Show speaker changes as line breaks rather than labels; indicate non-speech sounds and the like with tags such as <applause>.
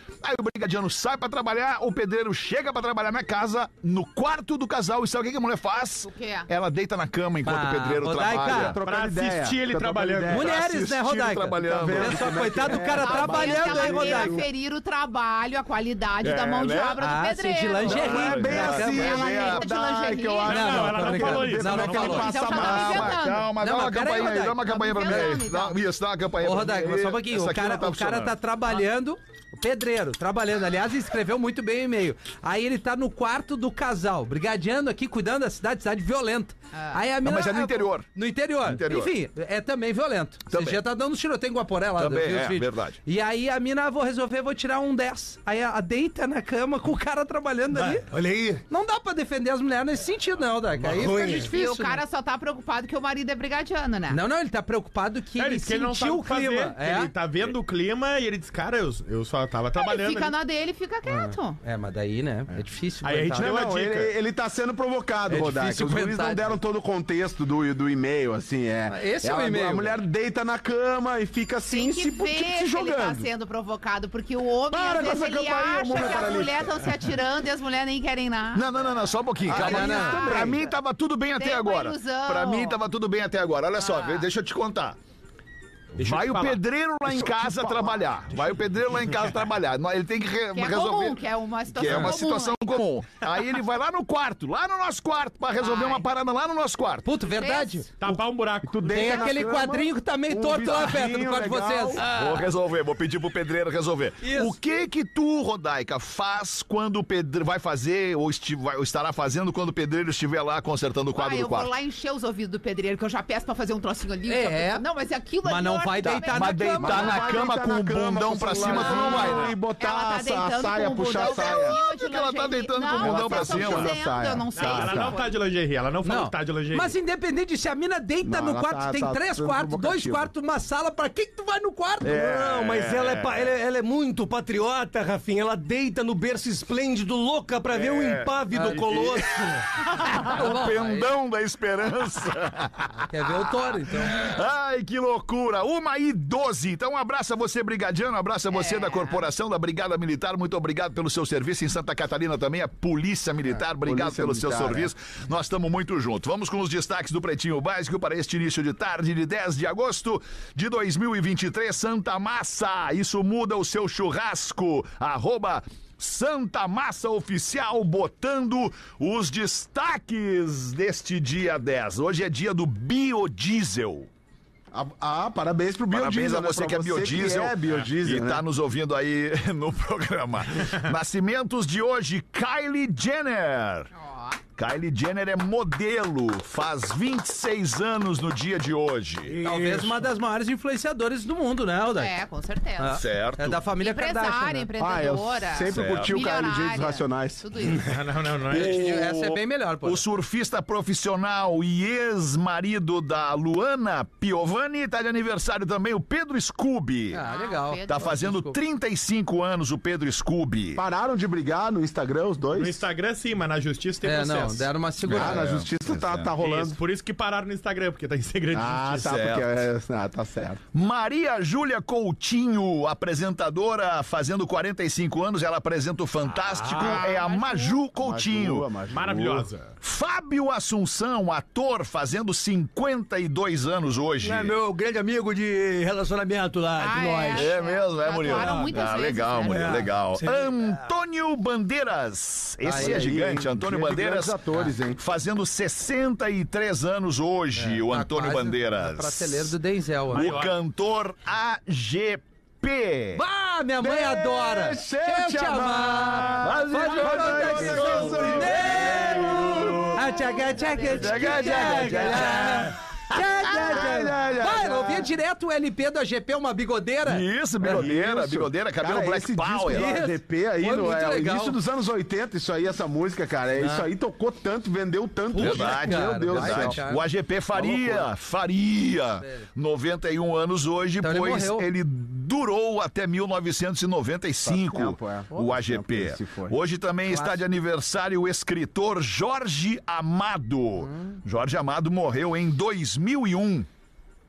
Aí o brigadiano sai pra trabalhar, o pedreiro chega pra trabalhar na casa, no quarto do casal, e sabe o que que a mulher faz? O
quê?
Ela deita na cama enquanto
Ah,
o pedreiro
Rodaica,
trabalha.
Trocando
Pra
ideia,
assistir ele
trocando
trabalhando.
ideia.
Mulher-
Mulheres, né,
assistindo,
Rodaica?
trabalhando.
Olha só, coitado do cara trabalhando aí,
ela
Rodaica.
queira ferir o trabalho, a qualidade
É,
da mão de
né?
obra
Ah,
do
sim,
pedreiro.
de lingerie.
Não é bem
Não,
assim,
ela
né?
deita de
Dai,
lingerie.
que eu acho-
Não,
Não, ela
tô
não
brincando.
falou isso,
Não,
ela
não
não
falou.
falou.
Passa
Então tá
mal,
me inventando.
calma, dá
Não,
uma
mas peraí,
campainha aí, dá
Rodaica,
uma
tá
campainha pra mim
inventando,
aí.
então.
Dá- Isso, dá uma campainha
Ô,
pra mim
Rodaica, mas
aí.
só um pouquinho.
Essa
O
aqui
cara,
não tá
o cara
funcionando.
tá trabalhando,
Ah.
o pedreiro, trabalhando. Aliás, escreveu muito bem o e-mail. Aí ele tá no quarto do casal, brigadiano aqui, cuidando da cidade, cidade violenta.
Ah.
Aí a mina,
mas é no interior.
No interior.
Interior.
Enfim, é também violento.
Também.
Você já tá dando tiroteio em Guaporé lá.
Também,
eu vi os
é,
vídeos.
verdade.
E aí a mina, ah, vou resolver, vou tirar um 10. Aí a, a deita na cama com o cara trabalhando ali.
Olha aí.
Não dá pra defender as mulheres nesse sentido, não, Daca. Aí
Ruim.
fica
E
É difícil.
o cara só tá preocupado que o marido é brigadiano, né?
Né? Não, não, ele tá preocupado que
É,
ele
disse que ele não sabe
sentiu
o
o
que fazer,
clima.
que
É.
Ele tá vendo o clima e ele diz, cara, eu, eu só tava
Ele
trabalhando.
fica
ali.
na dele e fica quieto.
É, mas daí, né? É, difícil.
Aí a
aguentar.
gente deu
Não,
a
não,
dica.
ele, ele tá sendo provocado,
É
Rodaica.
difícil
Os juízes
aguentar,
não deram
né?
todo o contexto do, do e-mail, assim, é.
Esse é o
Ela-
e-mail.
A mulher deita na cama e fica assim,
Tem
se,
que
tipo,
ver
se
se ele tá
jogando.
sendo provocado, porque o homem,
Para
às
com
vezes,
essa
ele
campainha,
acha
mulher
que as
paralítica.
mulheres estão se atirando e as mulheres nem querem nada.
Não, não, não, não, só um
Ah,
pouquinho. calma.
não, não.
Pra mim tava tudo bem até
Tem uma
agora.
ilusão. Ah.
Pra mim tava tudo bem até agora. Olha só, deixa eu te contar.
Deixa eu
Vai
te
o
falar.
pedreiro lá em casa trabalhar. Vai o pedreiro lá em
<laughs>
casa trabalhar. Não, Ele tem que re-
Que é
resolver.
comum, que é uma
Que
situação
é uma
comum,
situação
né?
comum. Aí ele vai lá no quarto, lá no nosso quarto, pra resolver
Vai.
uma parada lá no nosso quarto.
Puta, verdade.
Fez?
Tapar um buraco.
Tu
Tem
deita na
aquele
cama,
quadrinho que tá meio
um
torto lá, Beto, no
bizarrinho
quarto de
legal.
vocês.
Ah.
Vou resolver, vou pedir pro pedreiro resolver.
Isso.
O que que tu, Rodaica, faz quando o pedreiro vai fazer ou, esti- vai- ou estará fazendo quando o pedreiro estiver lá consertando o quadro
Ah,
do
eu vou
quarto?
lá encher os ouvidos do pedreiro, que eu já peço pra fazer um trocinho ali.
É.
já- Não, mas aquilo
Mas
ali,
não não vai
também.
deitar na
Mas
cama.
deitar Tá na
vai
cama
deitar
com
na
o
cama
bundão
com o
pra cima,
celular
tu não vai, né?
E botar
Ela tá
a sa- a,
deitando
saia,
com o
puxar a
bundão.
saia.
Não,
Onde que ela tá
lingerie.
deitando com o
Não,
bundão
vocês
pra
estão
cima?
dizendo, eu não sei.
Não, ela não tá de lingerie, ela não falou
Não,
que tá de lingerie.
mas independente de se a mina deita
Não,
no
ela
quarto,
tá-
tem
tá
três
sendo
quartos, dois
provocativa.
quartos, uma sala, pra que que tu vai no quarto?
Não, mas ela é, pa- ela é- ela é muito patriota, Rafinha. Ela deita no berço esplêndido, louca pra
É.
ver o impávido colosso.
O pendão da esperança.
<laughs> Quer ver o touro, então.
Ai, que loucura! Uma e 12. Então, um abraço a você, Brigadiano, um abraço a
É.
você da corporação, da Brigada Militar. Muito obrigado pelo seu serviço em Santa Catarina também, a Polícia Militar. Obrigado
É, Polícia
pelo seu
Militar, é.
serviço. Nós estamos muito juntos. Vamos com os destaques do Pretinho Básico para este início de tarde de 10 de agosto de 2023. Santa Massa, isso muda o seu churrasco. Arroba Santa Massa Oficial, botando os destaques deste dia 10. Hoje é dia do biodiesel.
Ah, ah, parabéns pro
Parabéns
biodiesel.
a você
né?
que
Pra
é biodiesel,
é biodiesel,
e
né?
tá nos ouvindo aí <laughs>
<laughs>
no programa. Nascimentos de hoje, Kylie Jenner. Kylie Jenner é modelo, faz 26 anos no dia de hoje.
Talvez uma das maiores influenciadoras do mundo, né, Alda?
É, com certeza.
Certo.
É da família
Empresária,
Kardashian. né?
Ah, eu
empreendedora.
sempre
Certo.
curti o Kylie J dos
É. milionária,
Racionais.
Tudo
<laughs>
isso.
Ah, não, não, não é.
Essa é bem melhor, pô.
O surfista profissional e ex-marido da Luana Piovani tá de aniversário também, o Pedro Scubi.
Ah, legal.
Pedro.
Tá fazendo 35 anos o Pedro Scubi.
Pararam de brigar no Instagram, os
No
dois?
Instagram sim, mas na justiça tem
É, não,
processo.
deram uma
Ah, na
É.
segurada.
justiça tá, tá
Isso,
rolando.
por isso que pararam no Instagram, porque tá em segredo de
Ah,
justiça.
tá, porque é, ah, tá certo.
Maria Júlia Coutinho, apresentadora, fazendo 45 anos, ela apresenta o Fantástico, é a Maju Coutinho.
Boa, Maju.
Maravilhosa.
Fábio Assunção, ator, fazendo 52 anos hoje.
É meu grande amigo de relacionamento lá, de nós.
É mesmo, é,
Atuaram
Murilo?
muitas
ah,
vezes,
legal,
né?
Murilo,
É.
legal.
Sim.
Antônio Bandeiras, esse é
Aí,
gigante,
hein?
Antônio
Dia de
Bandeiras.
grandes atores, hein?
Fazendo 63 anos hoje, o
Tá
Antônio
quase
Bandeiras.
na Prateleira do Denzel. né?
O cantor AGP.
Ah, minha mãe adora!
Deixa
eu
eu
te
te
amar!
amar.
Faz
Faz
o
o
que
meu
eu primeiro! Ah, tchaga, tchaga, tchaga,
Tchaga, tchaga,
tchaga.
É,
Tchaga, tchaga. Vai, eu ouvia direto o LP do AGP, uma bigodeira.
Isso, bigodeira, bigodeira, cabelo
É Cara,
Black
esse
Power.
disco do ADP aí, é
Foi
no,
muito
é, o
legal.
início dos anos 80, isso aí, essa música, cara.
Né?
é, Isso aí tocou tanto, vendeu tanto.
Verdade,
cara,
meu Deus do
verdade.
céu.
cara.
O
Tá
AGP Faria, Faria, 91 anos hoje,
Então ele
pois
morreu.
ele, durou até 1995,
Faz tempo, é.
o AGP.
tempo que se foi.
Hoje também está de aniversário o escritor Jorge Amado.
Hum.
Jorge Amado morreu em 2001.